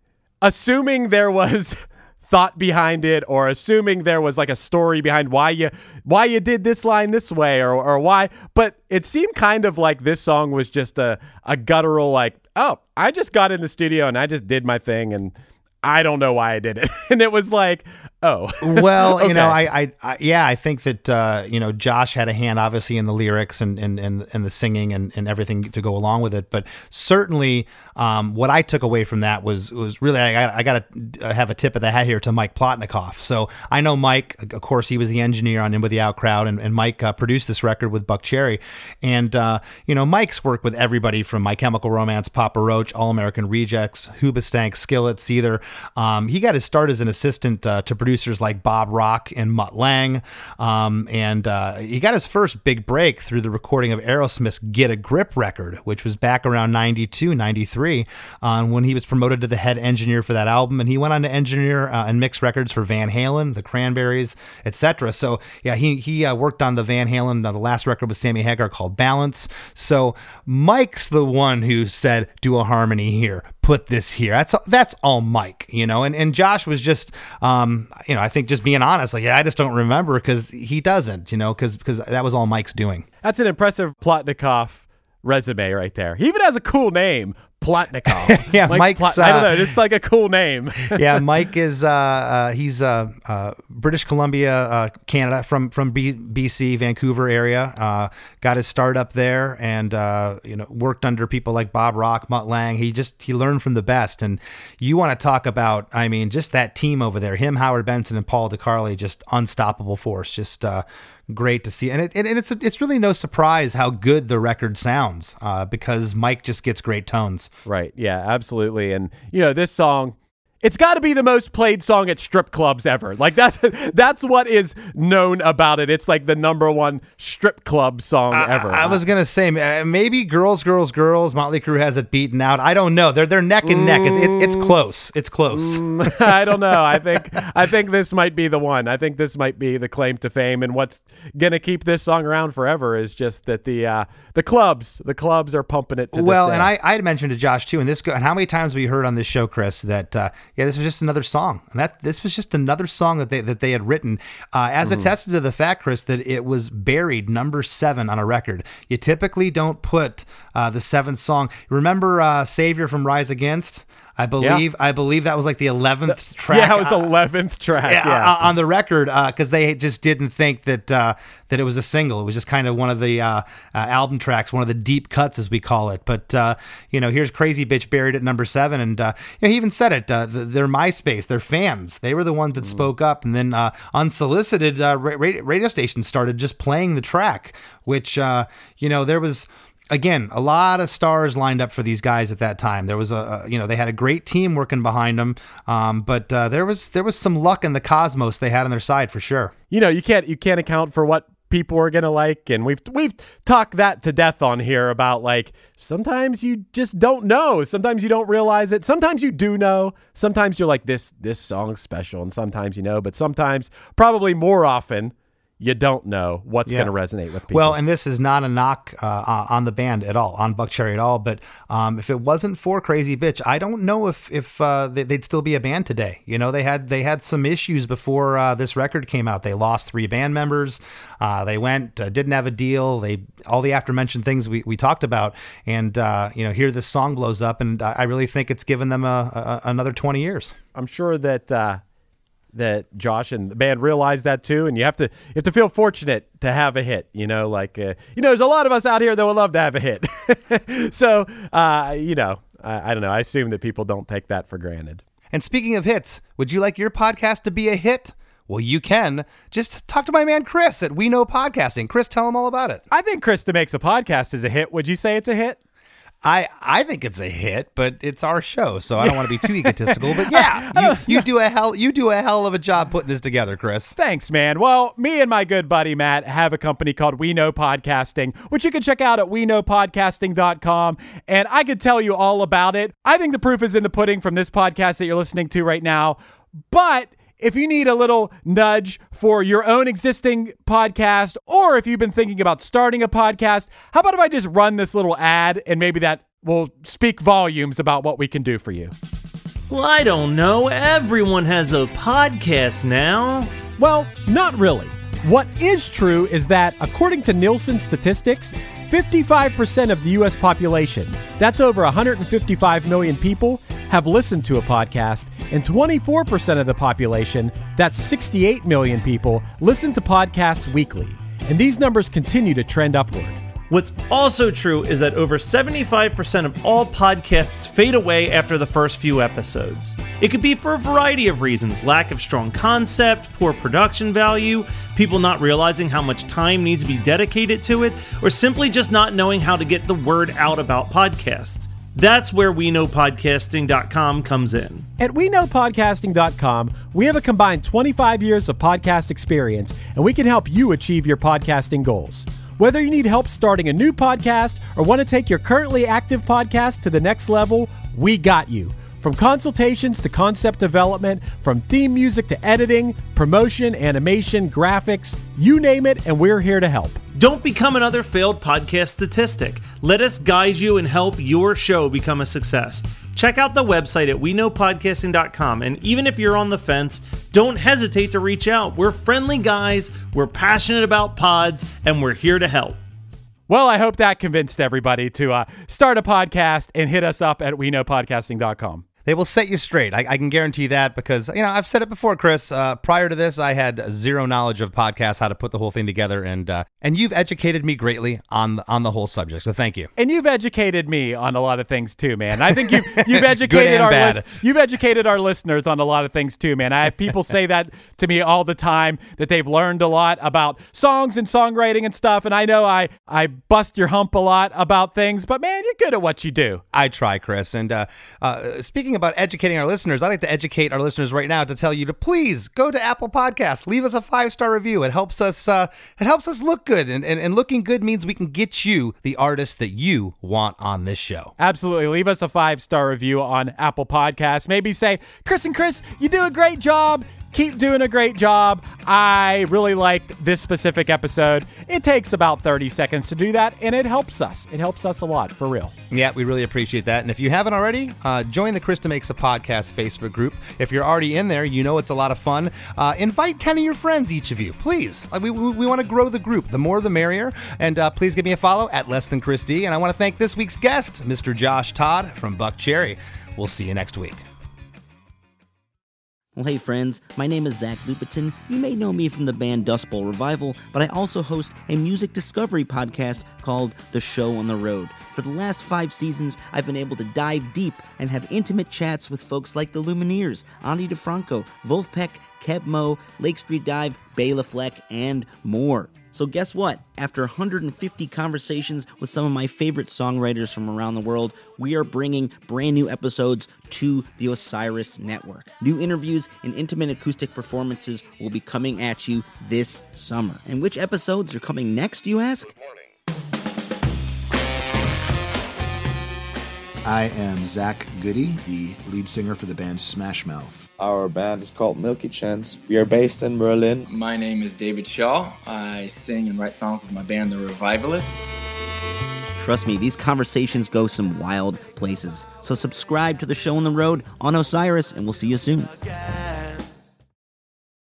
assuming there was thought behind it or assuming there was like a story behind why you why you did this line this way or, or why but it seemed kind of like this song was just a, a guttural like oh i just got in the studio and i just did my thing and i don't know why i did it. And it was like Oh, Well, you know, I, I, I, yeah, I think that uh, you know Josh had a hand, obviously, in the lyrics and and and, and the singing and, and everything to go along with it. But certainly, um, what I took away from that was was really I got I got to have a tip of the hat here to Mike Plotnikoff. So I know Mike, of course, he was the engineer on In with the Out Crowd, and, and Mike uh, produced this record with Buckcherry, and uh, you know Mike's worked with everybody from My Chemical Romance, Papa Roach, All American Rejects, Hoobastank, Skillet, Seether. Um, he got his start as an assistant uh, to producers like Bob Rock and Mutt Lange. Um, and uh, he got his first big break through the recording of Aerosmith's Get a Grip record, which was back around 92, 93, uh, when he was promoted to the head engineer for that album. And he went on to engineer uh, and mix records for Van Halen, the Cranberries, etc. So, yeah, he, he uh, worked on the Van Halen, the last record with Sammy Hagar called Balance. So, Mike's the one who said, do a harmony here put this here. That's that's all Mike, you know. And and Josh was just, um, you know, I think just being honest, like yeah, I just don't remember because he doesn't, you know, because because that was all Mike's doing. That's an impressive Plotnikoff resume right there. He even has a cool name, Plotnikoff. Yeah, Mike Mike's, I don't uh, know. It's like a cool name. yeah, Mike is uh, uh, he's uh, uh, British Columbia, uh, Canada, from from B- BC, Vancouver area. Uh, got his start up there, and uh, you know worked under people like Bob Rock, Mutt Lange. He just he learned from the best. And you want to talk about, I mean, just that team over there, him, Howard Benson, and Paul DeCarli, just unstoppable force. Just uh, great to see, and it and it's it's really no surprise how good the record sounds uh, because Mike just gets great tones. right. Yeah, absolutely. And you know, this song it's got to be the most played song at strip clubs ever. Like that's that's what is known about it. It's like the number one strip club song ever. I, I was gonna say maybe girls, girls, girls. Motley Crue has it beaten out. I don't know. They're they're neck and neck. It's it, it's close. It's close. I don't know. I think I think this might be the one. I think this might be the claim to fame. And what's gonna keep this song around forever is just that the uh, the clubs the clubs are pumping it. To this Well, and I, I had mentioned to Josh too, and this go, and how many times we heard on this show, Chris, that uh, yeah, this was just another song, and that this was just another song that they that they had written, uh, as Mm-hmm. attested to the fact, Chris, that it was buried number seven on a record. You typically don't put uh, the seventh song. Remember uh, "Savior" from Rise Against? I believe I believe that was like the eleventh track. yeah, it was the uh, eleventh track. yeah, Yeah, uh, on the record because they just didn't think that uh, that it was a single. It was just kind of one of the uh, uh, album tracks, one of the deep cuts as we call it. But uh, you know, here's Crazy Bitch buried at number seven, and uh, you know, he even said it. Uh, th- their MySpace, their fans, they were the ones that Mm. spoke up, and then uh, unsolicited uh, ra- radio, radio stations started just playing the track, which uh, you know there was again, a lot of stars lined up for these guys at that time. There was a, you know, they had a great team working behind them, um, but uh, there was there was some luck in the cosmos they had on their side for sure. you know, you can't you can't account for what people are gonna like, and we've we've talked that to death on here about like sometimes you just don't know, sometimes you don't realize it, sometimes you do know, sometimes you're like this this song's special, and sometimes you know, but sometimes probably more often you don't know what's Yeah. gonna resonate with people. Well, and this is not a knock uh, on the band at all, on Buckcherry at all. But um, if it wasn't for Crazy Bitch, I don't know if if uh, they, they'd still be a band today. You know, they had they had some issues before uh, this record came out. They lost three band members. Uh, they went uh, didn't have a deal. They all the aforementioned things we, we talked about, and uh, you know, here this song blows up, and I I really think it's given them a, a, another twenty years. I'm sure that uh, that Josh and the band realized that too, and you have to you have to feel fortunate to have a hit. You know, like uh, you know, there's a lot of us out here that would love to have a hit. so uh, you know, I, I don't know. I assume that people don't take that for granted. And speaking of hits, would you like your podcast to be a hit? Well, you can. Just talk to my man Chris at We Know Podcasting. Chris, tell him all about it. I think Chris DeMakes a podcast is a hit. Would you say it's a hit? I I think it's a hit, but it's our show, so I don't want to be too egotistical. But yeah, oh, you, you do a hell you do a hell of a job putting this together, Chris. Thanks, man. Well, me and my good buddy Matt have a company called We Know Podcasting, which you can check out at weknowpodcasting.com. And I could tell you all about it. I think the proof is in the pudding from this podcast that you're listening to right now. But if you need a little nudge for your own existing podcast, or if you've been thinking about starting a podcast, how about if I just run this little ad and maybe that will speak volumes about what we can do for you? Well, I don't know. Everyone has a podcast now. Well, not really. What is true is that, according to Nielsen statistics, 55% of the US population, that's over 155 million people, have listened to a podcast, and 24% of the population, that's 68 million people, listen to podcasts weekly. And these numbers continue to trend upward. What's also true is that over 75% of all podcasts fade away after the first few episodes. It could be for a variety of reasons lack of strong concept, poor production value, people not realizing how much time needs to be dedicated to it, or simply just not knowing how to get the word out about podcasts. That's where we know podcasting.com comes in. At WeKnowPodcasting.com, we have a combined 25 years of podcast experience, and we can help you achieve your podcasting goals. Whether you need help starting a new podcast or want to take your currently active podcast to the next level, we got you. From consultations to concept development, from theme music to editing, promotion, animation, graphics, you name it, and we're here to help. Don't become another failed podcast statistic. Let us guide you and help your show become a success. Check out the website at weknowpodcasting.com. And even if you're on the fence, don't hesitate to reach out. We're friendly guys, we're passionate about pods, and we're here to help. Well, I hope that convinced everybody to uh, start a podcast and hit us up at WeKnowPodcasting.com. They will set you straight. I, I can guarantee that because you know I've said it before, Chris. Uh, prior to this, I had zero knowledge of podcasts, how to put the whole thing together, and uh, and you've educated me greatly on the, on the whole subject. So thank you. And you've educated me on a lot of things too, man. I think you've you've educated our bad. lis- you've educated our listeners on a lot of things too, man. I have people say that to me all the time that they've learned a lot about songs and songwriting and stuff. And I know I I bust your hump a lot about things, but man, you're good at what you do. I try, Chris. And uh, uh, about educating our listeners, I'd like to educate our listeners right now to tell you to please go to Apple Podcasts, leave us a five star review. It helps us. Uh, it helps us look good, and, and and looking good means we can get you the artist that you want on this show. Absolutely. Leave us a five star review on Apple Podcasts. Maybe say, Chris and Chris, you do a great job. Keep doing a great job. I really liked this specific episode. It takes about 30 seconds to do that, and it helps us. It helps us a lot, for real. Yeah, we really appreciate that. And if you haven't already, uh, join the Chris DeMakes a Podcast Facebook group. If you're already in there, you know it's a lot of fun. Uh, invite 10 of your friends, each of you, please. Uh, we we, we want to grow the group. The more, the merrier. And uh, please give me a follow at Less Than Chris D. And I want to thank this week's guest, Mr. Josh Todd from Buckcherry. We'll see you next week. Well, hey friends, my name is Zach Lupetin. You may know me from the band Dust Bowl Revival, but I also host a music discovery podcast called The Show on the Road. For the last five seasons, I've been able to dive deep and have intimate chats with folks like the Lumineers, Ani DiFranco, Vulfpeck, Keb Mo, Lake Street Dive, Bela Fleck, and more. So, guess what? After 150 conversations with some of my favorite songwriters from around the world, we are bringing brand new episodes to the Osiris Network. New interviews and intimate acoustic performances will be coming at you this summer. And which episodes are coming next, you ask? I am Zach Goode, the lead singer for the band Smash Mouth. Our band is called Milky Chance. We are based in Berlin. My name is David Shaw. I sing and write songs with my band, The Revivalists. Trust me, these conversations go some wild places. So, subscribe to the show on the road on Osiris, and we'll see you soon.